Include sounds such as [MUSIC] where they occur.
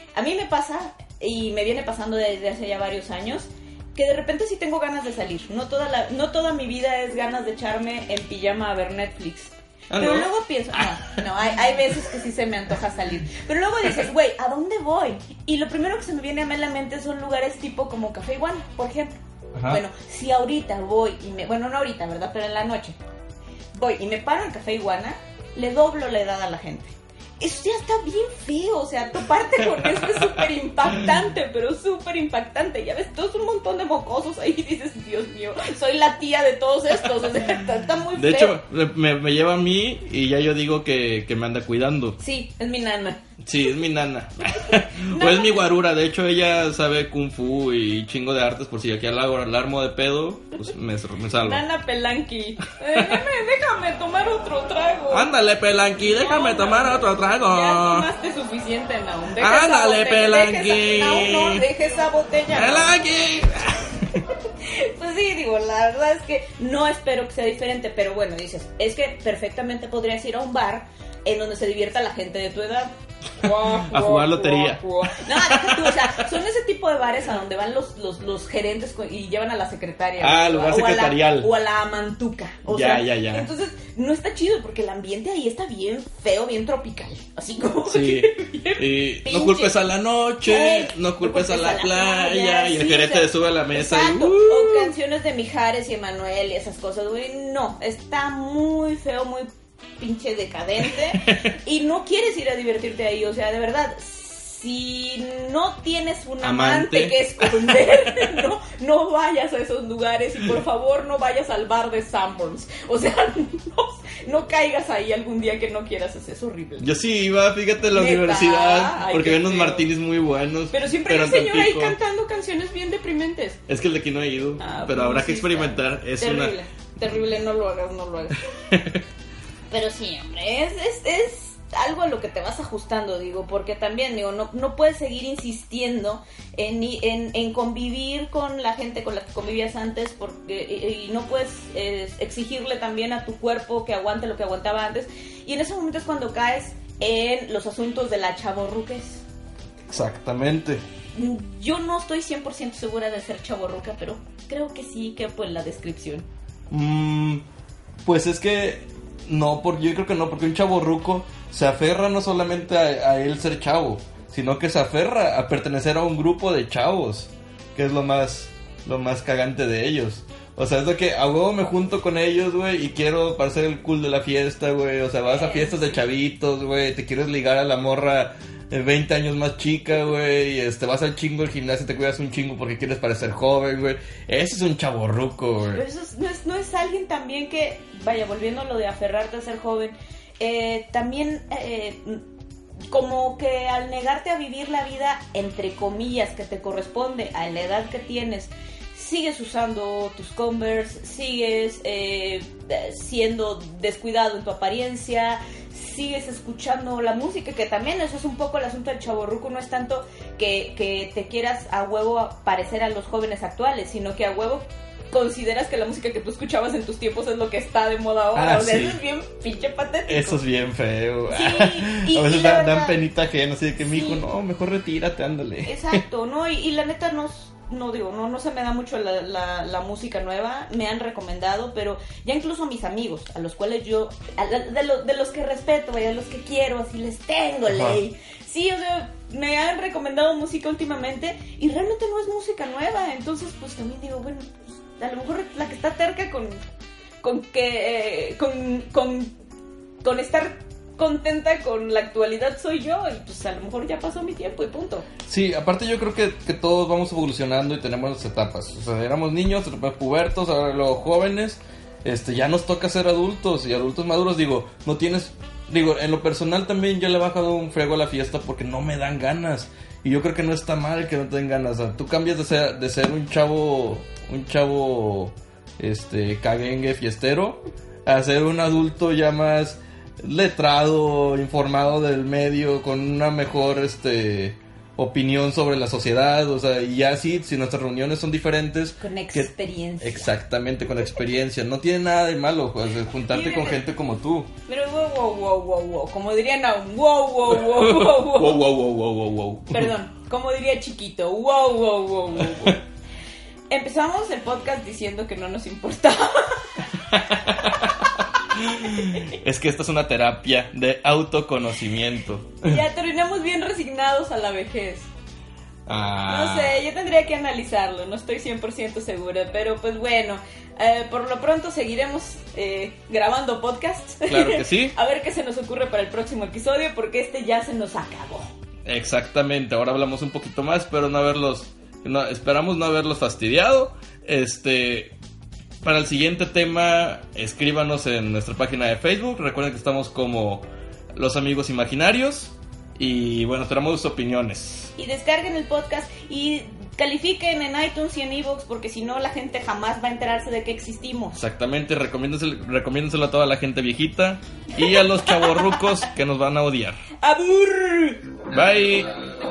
a mí me pasa, y me viene pasando desde hace ya varios años, que de repente sí tengo ganas de salir. No toda, la, no toda mi vida es ganas de echarme en pijama a ver Netflix. Ah, Pero ¿no? luego pienso, no, no, hay, hay veces que sí se me antoja salir. Pero luego dices, güey, ¿a dónde voy? Y lo primero que se me viene a mí a la mente son lugares tipo como Café Iguana, por ejemplo. Ajá. Bueno, si ahorita voy y me, bueno, no ahorita, ¿verdad? Pero en la noche, voy y me paro en Café Iguana, le doblo la edad a la gente. Eso ya está bien feo, o sea, toparte con [LAUGHS] esto es súper impactante, pero súper impactante. Ya ves, todos un montón de mocosos ahí y [LAUGHS] dices, Dios mío, soy la tía de todos estos, o sea, [LAUGHS] está, está muy De feo. hecho, me, me lleva a mí y ya yo digo que, que me anda cuidando. Sí, es mi nana. Sí, es mi nana. o es mi guarura. De hecho, ella sabe kung fu y chingo de artes. Por si aquí al la armo de pedo, pues me, me. Nana Pelanqui. Eh, déjame, déjame tomar otro trago. Ándale, Pelanqui, déjame tomar no, otro Ya trago. tomaste suficiente, Naum. Deja Ándale, esa- Naum, no, deja esa botella. Naum. Pelanqui. [LAUGHS] Pues sí, digo, la verdad es que no espero que sea diferente, pero bueno, dices, es que perfectamente podrías ir a un bar en donde se divierta la gente de tu edad. [LAUGHS] A jugar lotería. No, deja tú, o sea, son ese tipo de bares a donde van los, los, los gerentes y llevan a la secretaria. Ah, o- lugar o a la- secretarial. O a la mantuca. O Ya, sea, ya, ya. Entonces, no está chido porque el ambiente ahí está bien feo, bien tropical. Así como. Sí. Y no culpes a la noche, no culpes a la playa, y el sí, gerente o sea, le sube a la mesa y ¡uh! o canciones de Mijares y Emanuel y esas cosas, güey. No, está muy feo, muy pinche decadente. [LAUGHS] y no quieres ir a divertirte ahí, o sea, de verdad. Si no tienes un amante, Amante. que esconder, [LAUGHS] no, no vayas a esos lugares y por favor no vayas al bar de Sanborns. O sea, [LAUGHS] no, no caigas ahí algún día que no quieras, es, horrible. Yo sí iba, fíjate, a la ¿Neta? universidad, porque ven unos martinis muy buenos. Pero siempre hay un señor ahí cantando canciones bien deprimentes. Es que el de aquí no he ido, Ah, pero habrá que experimentar. Es terrible, una... terrible, no lo hagas, no lo hagas. Pero sí, hombre, es, es, es algo a lo que te vas ajustando, digo, porque también, digo, no, no puedes seguir insistiendo en, en, en convivir con la gente con la que convivías antes, porque y, no puedes eh, exigirle también a tu cuerpo que aguante lo que aguantaba antes. Y en ese momento es cuando caes en los asuntos de la chavorruques. Exactamente. Yo no estoy 100% segura de ser chavorruca, pero creo que sí que en la descripción. Mm, pues es que no, porque yo creo que no, porque un chavo ruco se aferra no solamente a, a él ser chavo, sino que se aferra a pertenecer a un grupo de chavos, que es lo más, lo más cagante de ellos. O sea, es de que a huevo me junto con ellos, güey, y quiero parecer el cool de la fiesta, güey. O sea, vas a fiestas de chavitos, güey, te quieres ligar a la morra de 20 años más chica, güey, y este, vas al chingo al gimnasio y te cuidas un chingo porque quieres parecer joven, güey. Ese es un chavo ruco, güey. Pero eso es- no, es, no es alguien también que, vaya, volviendo a lo de aferrarte a ser joven, eh, también eh, como que al negarte a vivir la vida, entre comillas, que te corresponde a la edad que tienes, sigues usando tus Converse, sigues eh, siendo descuidado en tu apariencia, sigues escuchando la música, que también eso es un poco el asunto del chaborruco, no es tanto que, que te quieras a huevo parecer a los jóvenes actuales, sino que a huevo consideras que la música que tú escuchabas en tus tiempos es lo que está de moda ahora. Ah, o sea, sí. eso es bien pinche patético. Eso es bien feo. Sí, [LAUGHS] y- a veces dan, penita ajena, así de que mi hijo, Sí. no, mejor retírate, ándale. Exacto, ¿no? Y, y la neta no, no digo, no, no se me da mucho la, la, la música nueva, me han recomendado, pero ya incluso mis amigos, a los cuales yo, a de, lo- de los que respeto, vaya, de los que quiero, así les tengo Ajá. ley. Sí, o sea, me han recomendado música últimamente y realmente no es música nueva, entonces pues también digo, bueno, pues, a lo mejor la que está terca con, con que, eh, con, con, con estar contenta con la actualidad soy yo y pues a lo mejor ya pasó mi tiempo y punto. Sí, aparte yo creo que, todos vamos evolucionando y tenemos las etapas. O sea, éramos niños, después pubertos, ahora luego jóvenes. Este, ya nos toca ser adultos y adultos maduros. Digo, no tienes. Digo, en lo personal también yo le he bajado un frego a la fiesta porque no me dan ganas. Y yo creo que no está mal que no te den ganas. Tú cambias de ser, de ser un chavo. Un chavo. Este, caguengue fiestero. A ser un adulto ya más letrado, informado del medio, con una mejor este opinión sobre la sociedad, o sea, y ya sí, si nuestras reuniones son diferentes, Con que- experiencia. exactamente, con experiencia, no tiene nada de malo, pues, juntarte con gente como tú. Pero wow, wow, wow, wow, wow. Como dirían wow, wow, wow, wow. Wow, wow, wow, wow, wow, wow. Perdón, como diría chiquito, wow, wow, wow, wow, wow. Empezamos el podcast diciendo que no nos importaba. Es que esta es una terapia de autoconocimiento. Ya terminamos bien resignados a la vejez. Ah. No sé, yo tendría que analizarlo, no estoy 100% segura, pero pues bueno, eh, por lo pronto seguiremos eh, grabando podcasts. Claro que sí. [LAUGHS] a ver qué se nos ocurre para el próximo episodio, porque este ya se nos acabó. Exactamente, ahora hablamos un poquito más, pero no haberlos, no, esperamos no haberlos fastidiado. Este, para el siguiente tema, escríbanos en nuestra página de Facebook. Recuerden que estamos como los amigos imaginarios y bueno, tenemos sus opiniones. Y descarguen el podcast y califiquen en iTunes y en Evox, porque si no la gente jamás va a enterarse de que existimos. Exactamente, recomiéndenselo, recomiéndenselo a toda la gente viejita y a los chavorrucos que nos van a odiar. ¡Abur! Bye.